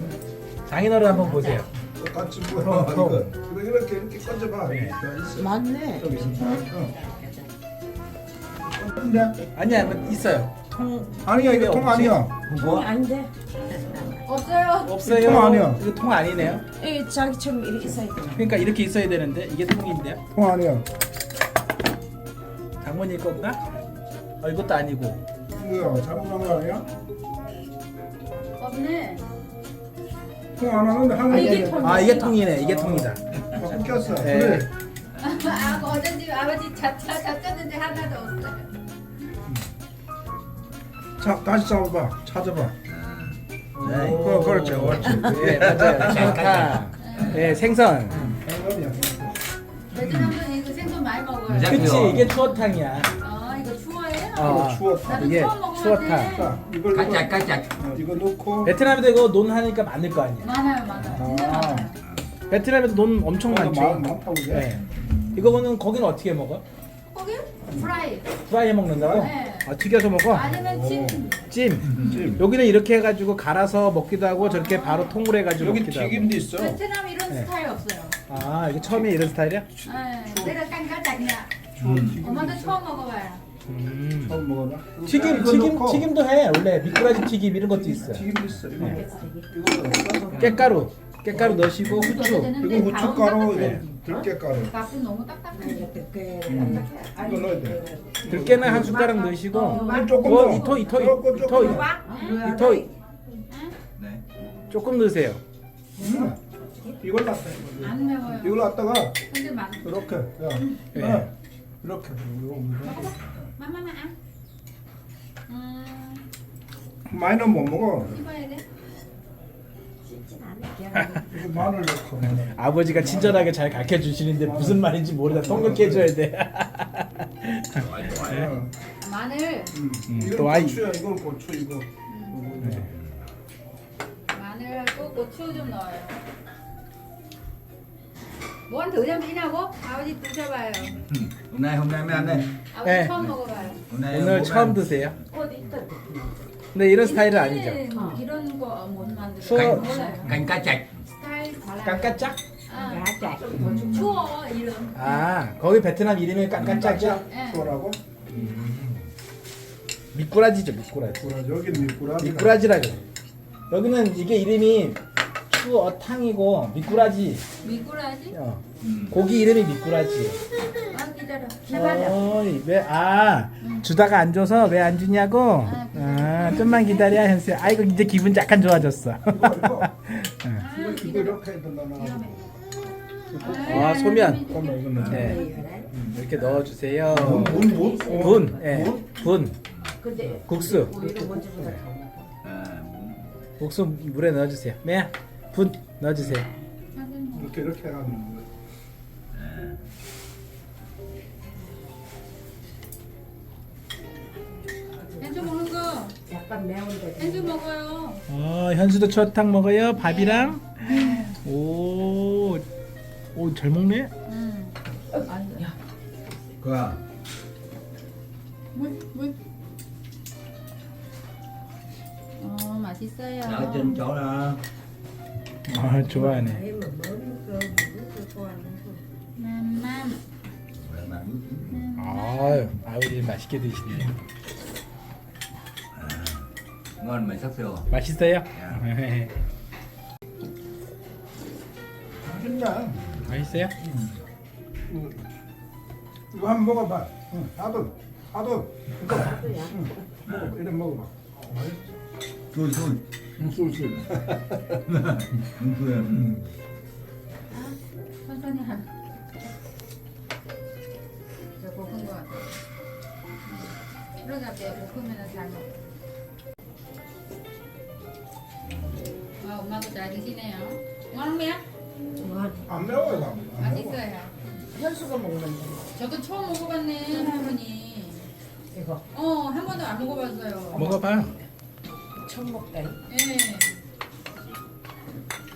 장인어른 한번 보세요. 똑같이 뭐야 통, 통. 이거 그래 이렇게 이렇게 꺼져봐 네. 있어. 맞네. 여기 있어 어. 아니야 있어요. 통 아니야 이거 통 아니야 뭐 아닌데. 없어요. 없어요. 통 아니야. 이거 통 아니네요. 이 자기처럼 이렇게 있어야 돼. 그러니까 이렇게 있어야 되는데 이게 통인데요. 통 아니야 장모님 건가? 어 이것도 아니고. 뭐야 잘못한 거 아니야? 없네. 통 안 하는데 하는 이게 게 통. 아 이게 통이네. 이게 통이다. 아, 웃겼어 네. 그래 아, 어쩐지 아버지 자차 자차 하나도 없어요. 자 다시 잡아봐. 찾아봐. Đây. 그 그렇죠. 그렇지. 예, 맞아요. 좋다. 예, 생선. 생선이야. 베트남은 이거 생선 많이 먹어요. 자, 그치. 이게 추어탕이야. 아 이거 추워요? 어, 추웠다. 나도 이게 처음 먹어봤네. 추어탕. 자 이걸 chạch. 어, 이거 넣고 베트남에도 이거 논 하니까 많을 거 아니야. 많아요, 많아요. 진짜 아. 많아요. 베트남에도 논 엄청 어, 많죠. 많- 많다고 그래. 예. 이거는 거기는 어떻게 먹어? 거기 프라이. 프라이 해 먹는다고? 네. 아, 튀겨서 먹어? 아니면 찜. 찜. 찜. 여기는 이렇게 해가지고 갈아서 먹기도 하고 저렇게 바로 통으로 해가지고 여기 먹기도 튀김도 있어. 베트남 이런 네. 스타일 없어요. 아 이게 처음에 이런 스타일이야? 네. 내가 깐까짝이야. 추워 튀김. 엄마도 처음 먹어봐요. 음. 처음 먹어봐. 튀김 이거 튀김 넣고. 튀김도 해 원래 미꾸라지 튀김 이런 것도 있어. 튀김도 있어. 이거 네. 이거 넣어서. 깨가루 깨가루 넣으시고 후추. 이거 후춧가루, 이거 들깨가루. 밥은 너무 딱딱해. 이거 넣어야 돼. 들깨는 한 숟가락 넣으시고 이거 조금 어, 더. 이토 이토 조금, 이토 조금. 이토 Đây. 조금 넣으세요. 음. 이걸 놨다. 안 매워요. 이걸 놨다가 근데 많. 이렇게. 야. 예. 어. 이렇게. 이거 이렇게. 마마마. 음, 많이는 못 먹어. 씹어야 돼. 이거 마늘 넣고. 아버지가 친절하게 잘 가르쳐 주시는데 무슨 말인지 모르다 통역해 줘야 돼. 어. 마늘, 음. 음, 이건 또 아이- 고추야. 이건 고추 이거. 네. 마늘하고 고추 좀 넣어요. 뭔 드셔보시냐고? 아버지 드셔봐요. Nay, hôm nay mới ăn đây. 아버지 네. 처음 먹어봐요. 오늘 처음. 드세요. 어디 있다. 근데 이런 스타일은 아니죠. 이제는 이런 거 못 만들어요. 추워. 몰라요. Canh cá chạch. 스타일 달라요. 깐까짝? 아, 야자. 추워 이름. 아 거기 베트남 이름이 깐까짝이야? 예. 추어라고? 미꾸라지죠 미꾸라지. 꾸라 여기 미꾸라지. 미꾸라지라 그래. 여기는 이게 이름이 추어탕이고 미꾸라지. 미꾸라지? 어. Ừ. 고기 이름이 미꾸라지. 아 기다려. 기다려. 어이 왜아 주다가 안 줘서 왜 안 주냐고? 아 좀만 기다려 현수. 아이고 이제 기분 약간 좋아졌어. 이거 이거. 아, 이렇게 해야 된다 나. 위험해. 아, 소면. 잠깐만 이거 넣어. 네 음, 이렇게 넣어주세요. 문 문? 분, 예, 분, 근데 국수, 먼저 보다 국수 물에 넣어주세요. 매야, 분 넣어주세요. 이렇게 이렇게 해가지고. 현주 먹는 거. 약간 매운데. 현주 먹어요. 어, 현수도 추어탕 먹어요. 밥이랑. 오, 오, 잘 먹네. 음. 아니, 야. Cơ. 물, 물. 어, 맛있어요. Chỗ đó. 아, 좋아하네. 아니면 먹는 거 먹을 거 좋아하는 거. 맘맘. Rồi mà bước- 아, 아버지 맛있게 드시네. Ngon mà sắp sửa. 맛있어요? 맛있냐? 맛있어요? 응. 이거 한번 먹어봐. 응. 아들, 아들. 이거 응. 먹어. 이래 먹어봐. Chui 술 Đúng chui. Ừ. 천천히 하. 저 볶은 거. 그러다 볶으면 잘 먹어. 와, 엄마도 잘 드시네요. 왕미야? 와, 안 매워요, 나. 안 매워. 맛있어요. 현수가 먹는 거. 저도 처음 먹어봤네, 할머니. 이거 어, 한 번도 안 먹어봤어요. 먹어봐. 처 음 먹다. 예.